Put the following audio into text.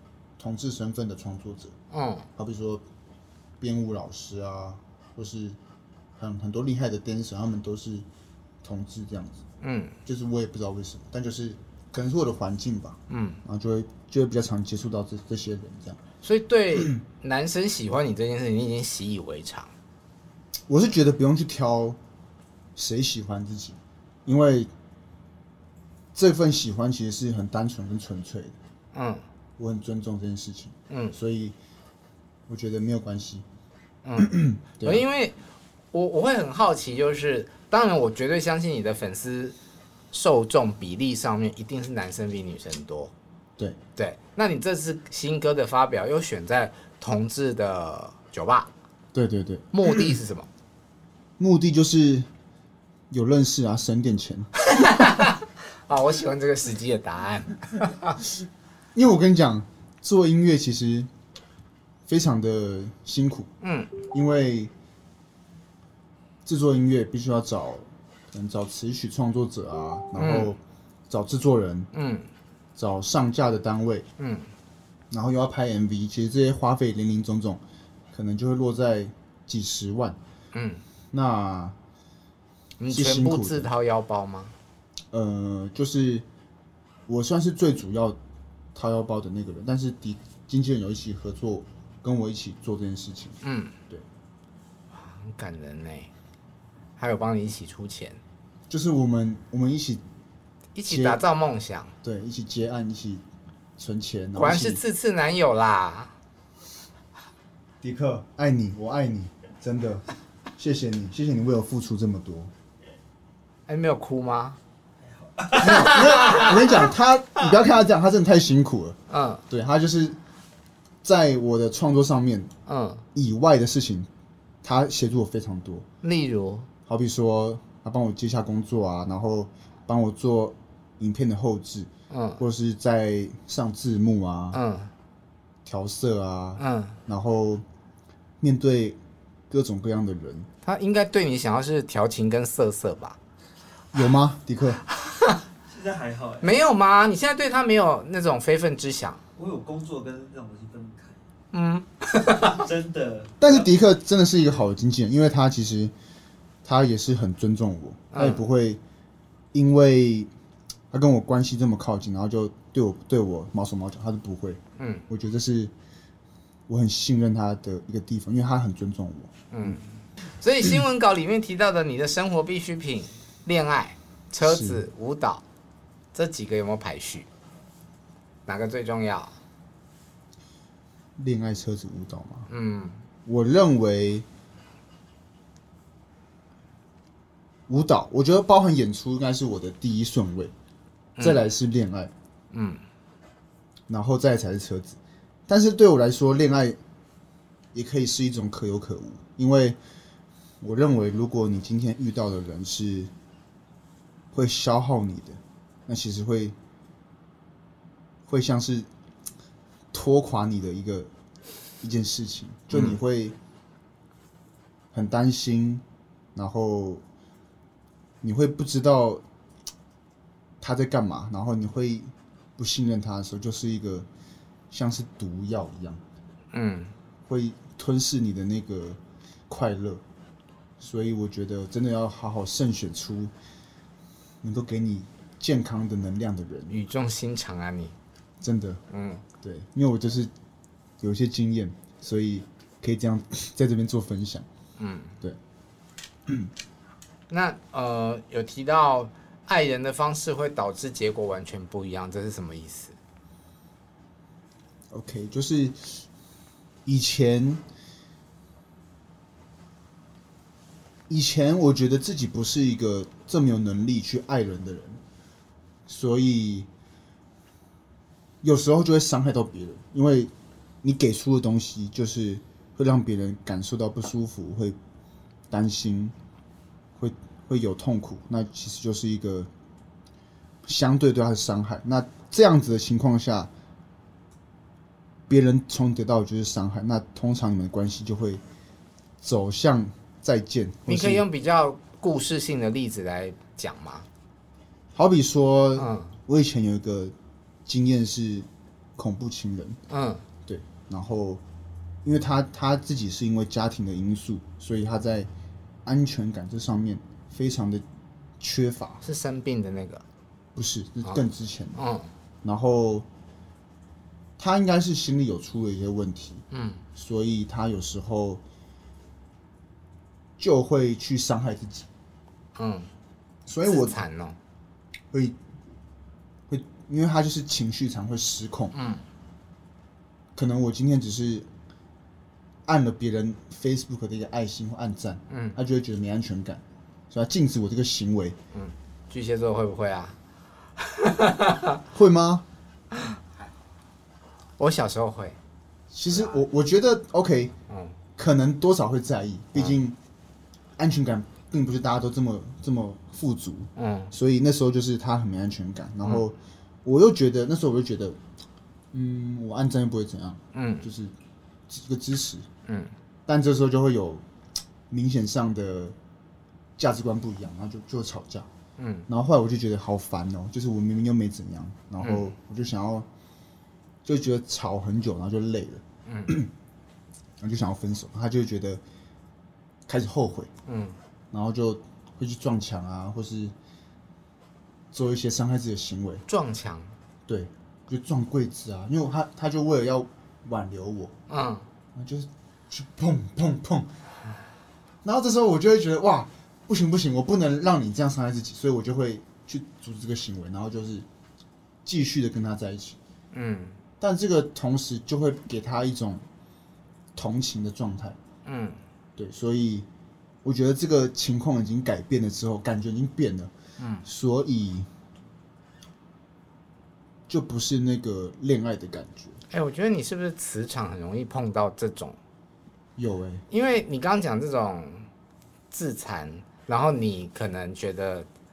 同志身份的创作者，嗯好比说编舞老师啊，或是很很多厉害的 dancer，他们都是同志这样子。嗯就是我也不知道为什么，但就是可能是我的环境吧，嗯，然后就会就会比较常接触到这这些人这样。所以 对男生喜欢你这件事情，你已经习以为常。我是觉得不用去挑谁喜欢自己，因为这份喜欢其实是很单纯跟纯粹的。嗯我很尊重这件事情，嗯所以我觉得没有关系。对啊呃因为我我会很好奇，就是当然我绝对相信你的粉丝受众比例上面一定是男生比女生多。对，对，那你这次新歌的发表又选在同志的酒吧，对对对，目的是 什么？目的就是有认识啊，省点钱。啊，我喜欢这个时机的答案。因为我跟你讲，做音乐其实非常的辛苦，嗯因为制作音乐必须要找，可能找词曲创作者啊，然后找制作人，嗯找上架的单位，嗯然后又要拍 MV，其实这些花费零零总总，可能就会落在几十万。嗯，那你是全辛部苦自的掏腰包吗？呃，就是我算是最主要掏腰包的那个人，但是底经纪人有一起合作，跟我一起做这件事情。嗯，对，很感人呢。还有帮你一起出钱，就是我们我们一起一起接打造梦想，对一起接案，一起存钱，然后果然一起是次次男友啦。迪克，爱你，我爱你，真的，谢谢你，谢谢你为我付出这么多。哎、没有哭吗？我跟你讲，他，你不要看他这样，他真的太辛苦了。嗯对他就是在我的创作上面嗯，以外的事情，他协助我非常多。例如，好比说，他帮我接下工作啊，然后帮我做影片的后置，嗯或是在上字幕啊、嗯调色啊，嗯，然后面对各种各样的人，他应该对你想要是调情跟色色吧？有吗？迪克，现在还好哎、没有吗？你现在对他没有那种非分之想？我有工作跟这种东西分不开，嗯 真的。但是迪克真的是一个好的经纪人，因为他其实他也是很尊重我，嗯他也不会因为他跟我关系这么靠近，然后就对我对我毛手毛脚，他是不会。嗯我觉得这是我很信任他的一个地方，因为他很尊重我。嗯，所以新闻稿里面提到的你的生活必需品、恋爱、车子、舞蹈这几个有没有排序？哪个最重要？恋爱车子舞蹈嘛，嗯，我认为舞蹈，我觉得包含演出应该是我的第一顺位，再来是恋爱，嗯，然后再来才是车子。但是对我来说，恋爱也可以是一种可有可无，因为我认为，如果你今天遇到的人是会消耗你的，那其实会会像是拖垮你的一个一件事情，就你会很担心，然后你会不知道他在干嘛，然后你会不信任他的时候，就是一个像是毒药一样，嗯，会吞噬你的那个快乐。所以我觉得真的要好好慎选出能够给你健康的能量的人，语重心长啊你，真的。嗯，对，因为我就是有一些经验，所以可以这样 在这边做分享。那呃有提到爱人的方式会导致结果完全不一样，这是什么意思？ OK，就是以前以前我觉得自己不是一个这么有能力去爱人的人，所以有时候就会伤害到别人，因为你给出的东西就是会让别人感受到不舒服，会担心，会会有痛苦，那其实就是一个相对对他的伤害。那这样子的情况下，别人从你得到的就是伤害，那通常你们的关系就会走向再见。或你可以是用比较故事性的例子来讲吗？好比说，嗯我以前有一个经验是恐怖情人，嗯对，然后因为他他自己是因为家庭的因素，所以他在安全感这上面非常的缺乏，是生病的那个，不是是更之前的。嗯然后他应该是心里有出了一些问题，嗯所以他有时候就会去伤害自己，嗯，所以我自残哦，会会，因为他就是情绪常会失控。嗯可能我今天只是按了别人 Facebook 的一个爱心或按赞，嗯，他就会觉得没安全感，所以他禁止我这个行为，巨蟹座会不会啊？会吗？我小时候会，其实我我觉得 OK，嗯可能多少会在意，毕竟安全感并不是大家都这么这么富足，嗯所以那时候就是他很没安全感，然后我又觉得那时候我就觉得，嗯，我按赞又不会怎样，嗯就是一个支持，嗯但这时候就会有明显上的价值观不一样，然后就就会吵架。嗯然后后来我就觉得好烦哦，就是我明明又没怎样，然后嗯我就想要，就觉得吵很久，然后就累了，然后就想要分手。他就会觉得开始后悔，嗯然后就会去撞墙啊，或是做一些伤害自己的行为。撞墙，对，就撞柜子啊，因为他他就为了要挽留我，嗯然后就是去碰碰碰，然后这时候我就会觉得哇，不行不行，我不能让你这样伤害自己，所以我就会去阻止这个行为，然后就是继续的跟他在一起。嗯但这个同时就会给他一种同情的状态，嗯对，所以我觉得这个情况已经改变了之后，感觉已经变了，嗯，所以就不是那个恋爱的感觉，哎、我觉得你是不是磁场很容易碰到这种？有哎、因为你刚刚讲这种自残，然后你可能觉得